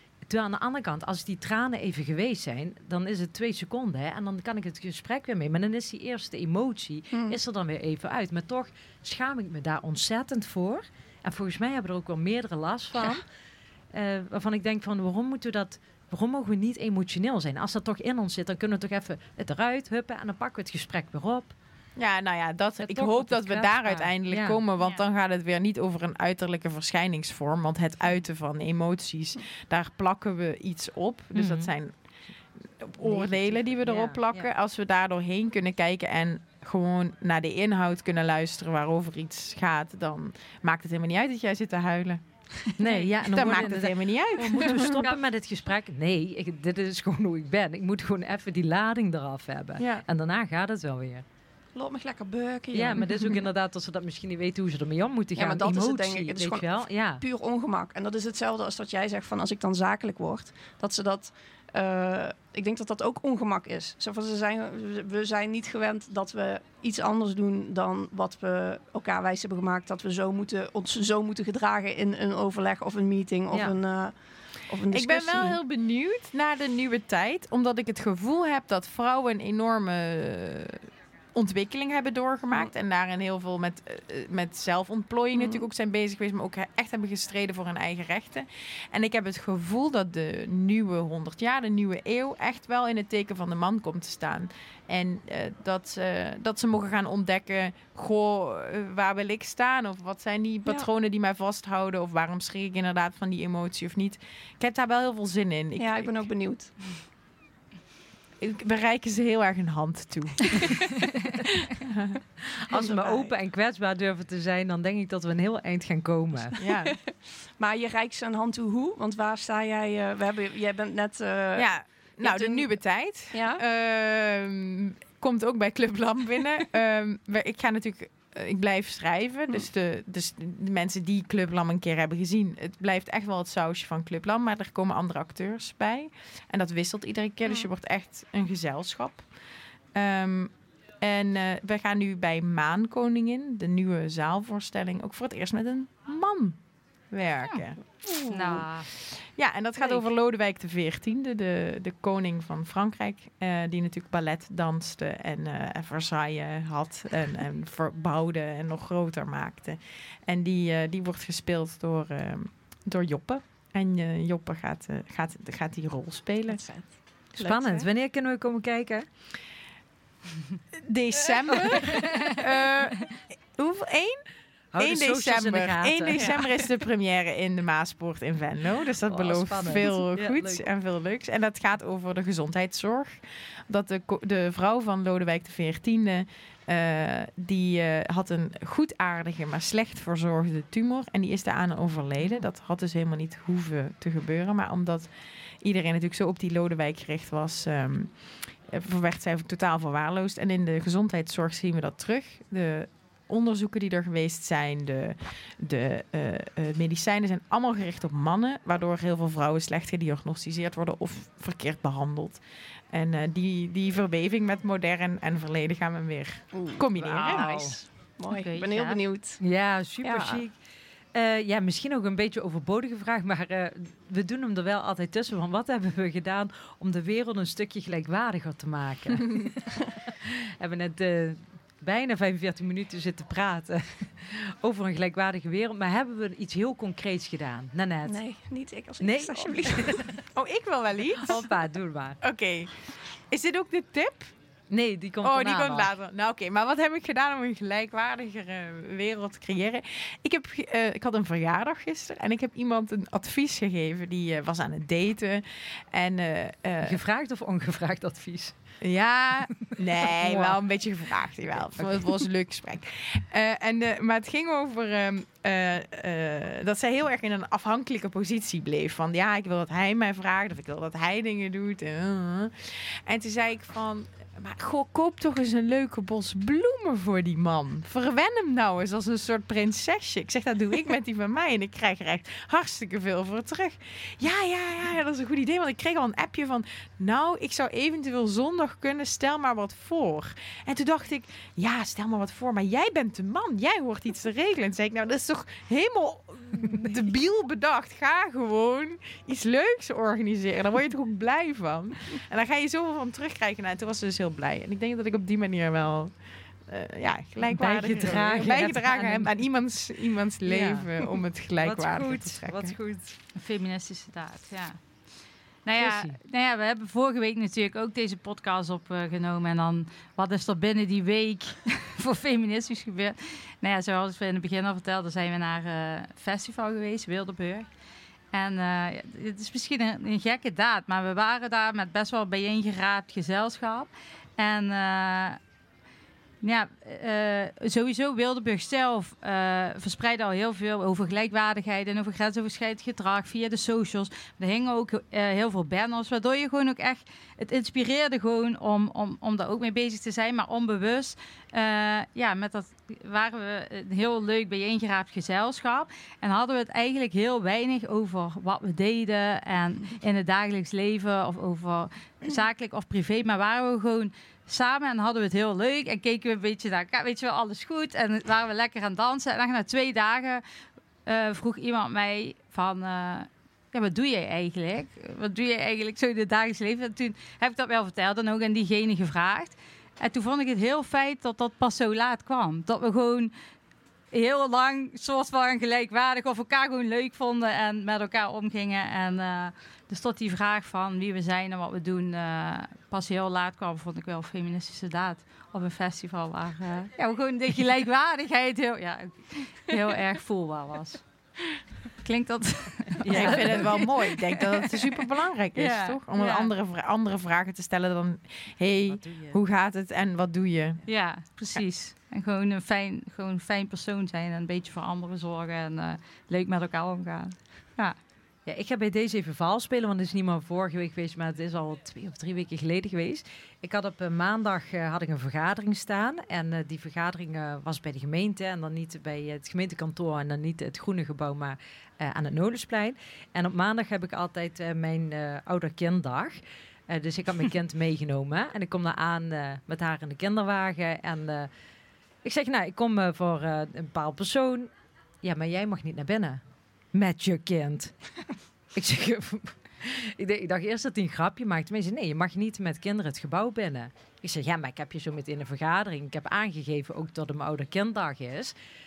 Terwijl aan de andere kant, als die tranen even geweest zijn, dan is het twee seconden hè, en dan kan ik het gesprek weer mee. Maar dan is die eerste emotie Hmm. is er dan weer even uit. Maar toch schaam ik me daar ontzettend voor. En volgens mij hebben er ook wel meerdere last van. Eh, waarvan ik denk van waarom moeten we dat. Waarom mogen we niet emotioneel zijn? Als dat toch in ons zit, dan kunnen we toch even het eruit huppen en dan pakken we het gesprek weer op. Ja, nou ja, dat, ik hoop dat we daar uiteindelijk Ja. komen. Want Ja. dan gaat het weer niet over een uiterlijke verschijningsvorm. Want het uiten van emoties, daar plakken we iets op. Dus dat Mhm. zijn oordelen die we erop plakken. Als we daar doorheen kunnen kijken en gewoon naar de inhoud kunnen luisteren waarover iets gaat, dan maakt het helemaal niet uit dat jij zit te huilen. Nee, ja, Dan, dan, maakt het helemaal niet uit. Oh, moeten we stoppen met het gesprek? Nee, ik, dit is gewoon hoe ik ben. Ik moet gewoon even die lading eraf hebben. Ja. En daarna gaat het wel weer. Laat me lekker beuken. Ja, maar dit is ook inderdaad dat ze dat misschien niet weten hoe ze ermee om moeten Ja, gaan. maar dat is het, denk ik. Het is gewoon- wel? Ja. puur ongemak. En dat is hetzelfde als dat jij zegt van als ik dan zakelijk word, dat ze dat. eh, ik denk dat dat ook ongemak is. Zo van, ze zijn, we zijn niet gewend dat we iets anders doen dan wat we elkaar wijs hebben gemaakt. Dat we zo moeten, ons zo moeten gedragen in een overleg of een meeting of, Ja. een, eh, of een Ik ben wel heel benieuwd naar de nieuwe tijd, omdat ik het gevoel heb dat vrouwen een enorme ontwikkeling hebben doorgemaakt en daarin heel veel met, eh, eh, met zelfontplooiing Mm. natuurlijk ook zijn bezig geweest, maar ook echt hebben gestreden voor hun eigen rechten. En ik heb het gevoel dat de nieuwe 100 jaar, de nieuwe eeuw, echt wel in het teken van de man komt te staan. En eh, dat, ze, dat ze mogen gaan ontdekken, goh, waar wil ik staan? Of wat zijn die Ja. patronen die mij vasthouden? Of waarom schrik ik inderdaad van die emotie of niet? Ik heb daar wel heel veel zin in. ja, ik ben ook benieuwd. Ik- we reiken ze heel erg een hand toe. Als we maar open en kwetsbaar durven te zijn, dan denk ik dat we een heel eind gaan komen. Ja, Maar je reikt ze een hand toe hoe? Want waar sta jij? eh, we hebben, jij bent net... eh, ja. nou de een- nieuwe tijd. ja? Ehm, komt ook bij Club Lam binnen. Ehm, ik ga natuurlijk, ik blijf schrijven. Dus, de, dus de mensen die Club Lam een keer hebben gezien, het blijft echt wel het sausje van Club Lam, maar er komen andere acteurs bij. En dat wisselt iedere keer, dus je wordt echt een gezelschap. Ehm, en eh, we gaan nu bij Maankoningin, de nieuwe zaalvoorstelling, ook voor het eerst met een man werken. Nou, Ja, en dat gaat over Lodewijk XIV, de, de koning van Frankrijk. eh, die natuurlijk ballet danste en eh, Versailles had en, en verbouwde en nog groter maakte. En die, eh, die wordt gespeeld door, eh, door Joppe. En eh, Joppe gaat, eh, gaat, gaat die rol spelen. Leuk, Spannend. Wanneer kunnen we komen kijken? December. Eh, hoeveel? 1? Hou de 1 socials in de december. gaten. 1 december is de première in de Maaspoort in Venlo. Dus dat Oh, belooft spannend. veel goeds en veel leuks. En dat gaat over de gezondheidszorg. Dat de, de vrouw van Lodewijk XIV... eh die eh, had een goedaardige, maar slecht verzorgde tumor. En die is daaraan overleden. Dat had dus helemaal niet hoeven te gebeuren. Maar omdat iedereen natuurlijk zo op die Lodewijk gericht was... ehm, eh, werd zij totaal verwaarloosd. En in de gezondheidszorg zien we dat terug. De onderzoeken die er geweest zijn, de, de eh, eh, medicijnen zijn allemaal gericht op mannen, waardoor heel veel vrouwen slecht gediagnosticeerd worden of verkeerd behandeld. En eh, die, die verweving met modern en verleden gaan we weer Oeh, combineren. wauw. Nice. Mooi. Ik ben heel ja. benieuwd. Ja, super Ja. chic. Eh, ja, misschien ook een beetje overbodige vraag, maar eh, we doen hem er wel altijd tussen. Van wat hebben we gedaan om de wereld een stukje gelijkwaardiger te maken? we hebben net eh, bijna 45 minuten zitten praten over een gelijkwaardige wereld, maar hebben we iets heel concreets gedaan? Nanette? Nee, niet ik als Nee? eerste, alsjeblieft. Oh, ik wil wel iets. Hoppa, doe maar. Oké. Is dit ook de tip? Nee, die komt oh, die komt later. Nou, oké. Maar wat heb ik gedaan om een gelijkwaardigere wereld te creëren? Ik, heb, eh, ik had een verjaardag gisteren en ik heb iemand een advies gegeven. Die eh, was aan het daten. En eh, Gevraagd of ongevraagd advies? Ja, nee, Wow. wel een beetje gevraagd. Jawel. Het was een leuk gesprek. Eh, en de, maar het ging over ehm, eh, eh, dat zij heel erg in een afhankelijke positie bleef. Van ja, ik wil dat hij mij vraagt of ik wil dat hij dingen doet. En, en toen zei ik van, maar goh, koop toch eens een leuke bos bloemen voor die man. Verwen hem nou eens als een soort prinsesje. Ik zeg, dat doe ik met die van mij. En ik krijg er echt hartstikke veel voor terug. Ja, ja, ja, dat is een goed idee. Want ik kreeg al een appje van, nou, ik zou eventueel zondag kunnen. Stel maar wat voor. En toen dacht ik, ja, stel maar wat voor. Maar jij bent de man. Jij hoort iets te regelen. En zei ik, nou, dat is toch helemaal debiel bedacht. Ga gewoon iets leuks organiseren. Daar word je toch ook blij van. En dan ga je zoveel van terugkrijgen. Nou, toen was ze dus heel blij. En ik denk dat ik op die manier wel... eh, ja, gelijkwaardig Bijgedragen bijgedragen hebt heb aan- aan iemands, iemands Ja. leven om het gelijkwaardig te trekken. wat goed. Een feministische daad, ja. Nou ja, nou ja, we hebben vorige week natuurlijk ook deze podcast opgenomen. En dan, wat is er binnen die week voor feministisch gebeurd? Nou ja, zoals we in het begin al vertelden, zijn we naar eh, een festival geweest, Wildeburg. En eh, ja, het is misschien een, een gekke daad, maar we waren daar met best wel bijeengeraapt gezelschap. En eh, ja, eh, sowieso Wildeburg zelf eh verspreidde al heel veel over gelijkwaardigheid en over grensoverschrijdend gedrag via de socials. Er hingen ook eh, heel veel banners, waardoor je gewoon ook echt, het inspireerde gewoon om, om, om daar ook mee bezig te zijn, maar onbewust. eh, ja, met dat waren we een heel leuk bijeengeraapt gezelschap en hadden we het eigenlijk heel weinig over wat we deden en in het dagelijks leven of over zakelijk of privé, maar waren we gewoon samen en hadden we het heel leuk. En keken we een beetje naar. Weet je wel, alles goed. En waren we lekker aan het dansen. En na twee dagen eh, vroeg iemand mij van... eh, ja, wat doe jij eigenlijk? Wat doe jij eigenlijk zo in het dagelijks leven? En toen heb ik dat wel verteld en ook aan diegene gevraagd. En toen vond ik het heel feit dat dat pas zo laat kwam. Dat we gewoon heel lang soort van gelijkwaardig of elkaar gewoon leuk vonden en met elkaar omgingen. En eh, dus tot die vraag van wie we zijn en wat we doen eh, pas heel laat kwam, vond ik wel een feministische daad op een festival waar eh, ja, gewoon de gelijkwaardigheid heel, ja, heel erg voelbaar was. Klinkt dat... Ja, ik vind het wel mooi. Ik denk dat het super belangrijk is, Ja, toch? Om ja. andere, vra- andere vragen te stellen dan... hey, hoe gaat het en wat doe je? Ja, precies. En gewoon een fijn, gewoon een fijn persoon zijn en een beetje voor anderen zorgen en eh, leuk met elkaar omgaan. Ja, ik ga bij deze even verhaal spelen, want het is niet maar vorige week geweest, maar het is al twee of drie weken geleden geweest. Ik had op eh, maandag eh, had ik een vergadering staan en eh, die vergadering was bij de gemeente en dan niet bij het gemeentekantoor en dan niet het groene gebouw, maar aan het Nolensplein. En op maandag heb ik altijd mijn ouderkinddag. Dus ik had mijn kind meegenomen en ik kom daar aan met haar in de kinderwagen en ik zeg, nou, ik kom voor een bepaald persoon. Ja, maar jij mag niet naar binnen met je kind. ik zeg, ik, dacht- eerst dat hij een grapje maakte. Maar zei, nee, je mag niet met kinderen het gebouw binnen. Ik zeg, ja, maar ik heb je zo meteen in een vergadering. Ik heb aangegeven ook dat het mijn oude kinddag is.